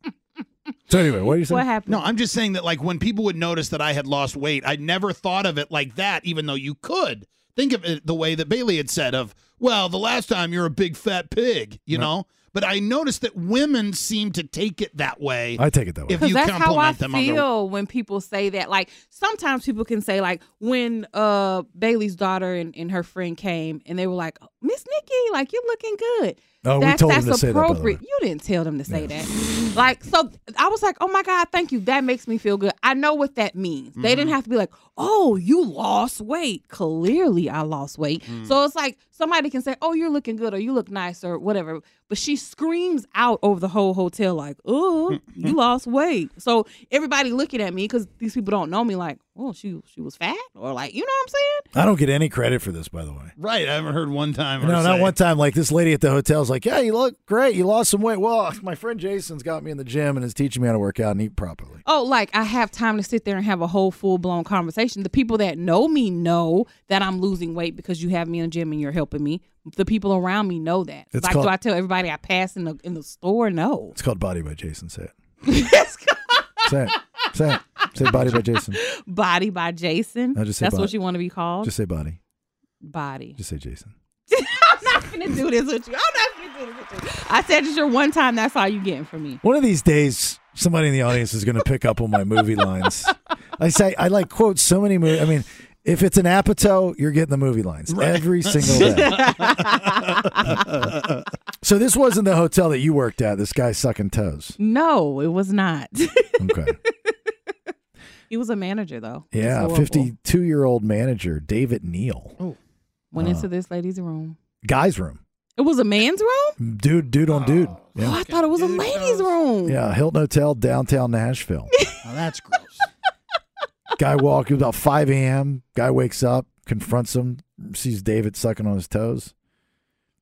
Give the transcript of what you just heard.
So anyway, what do you say? happened? No, I'm just saying that like when people would notice that I had lost weight, I never thought of it like that, even though you could think of it the way that Bailey had said of, well, the last time you're a big fat pig, you know? But I noticed that women seem to take it that way. I take it that way. If Because you that's how I compliment them on feel their when people say that. Like sometimes people can say like when uh Bailey's daughter and, and her friend came and they were like, Miss Nikki, like you're looking good. Oh, we that's told them that's to say that, by the appropriate. You didn't tell them to say that. Like so I was like, Oh my God, thank you. That makes me feel good. I know what that means. They didn't have to be like, Oh, you lost weight. Clearly I lost weight. Mhm. So it's like somebody can say, Oh, you're looking good or you look nice or whatever. But she screams out over the whole hotel, like, Oh, you lost weight. So everybody looking at me because these people don't know me, like, Oh, she she was fat or like, you know what I'm saying? I don't get any credit for this, by the way. Right. I haven't heard one time. her No, say not it. one time. Like this lady at the hotel's like, "Yeah, you look great. You lost some weight." Well, my friend Jason's got me in the gym and is teaching me how to work out and eat properly. Oh, like I have time to sit there and have a whole full blown conversation. The people that know me know that I'm losing weight because you have me in the gym and you're helping me. The people around me know that. It's like, called- do I tell everybody I pass in the in the store? No. It's called Body by Jason. Say it. say it. Say it. Say Body by Jason. Body by Jason. No, just say That's body. what you want to be called. Just say Body. body. Just say Jason. I'm not gonna do this with you. I'm not gonna do this with you. I said it's your one time. That's all you getting from me. One of these days, somebody in the audience is going to pick up on my movie lines. I say I like quote so many movies. I mean, if it's an Apatow, you're getting the movie lines every single day. so this wasn't the hotel that you worked at. This guy sucking toes. No, it was not. Okay. he was a manager though. It was Yeah, horrible. Oh. fifty-two-year-old manager David Neal. Went Uh. into this lady's room. Guy's room, It was a man's room. dude, dude on dude. Yeah. Oh, I thought it was a lady's room. Yeah, Hilton Hotel, downtown Nashville. Oh, that's gross. Guy walk it was about 5 a.m. Guy wakes up, confronts him, sees David sucking on his toes.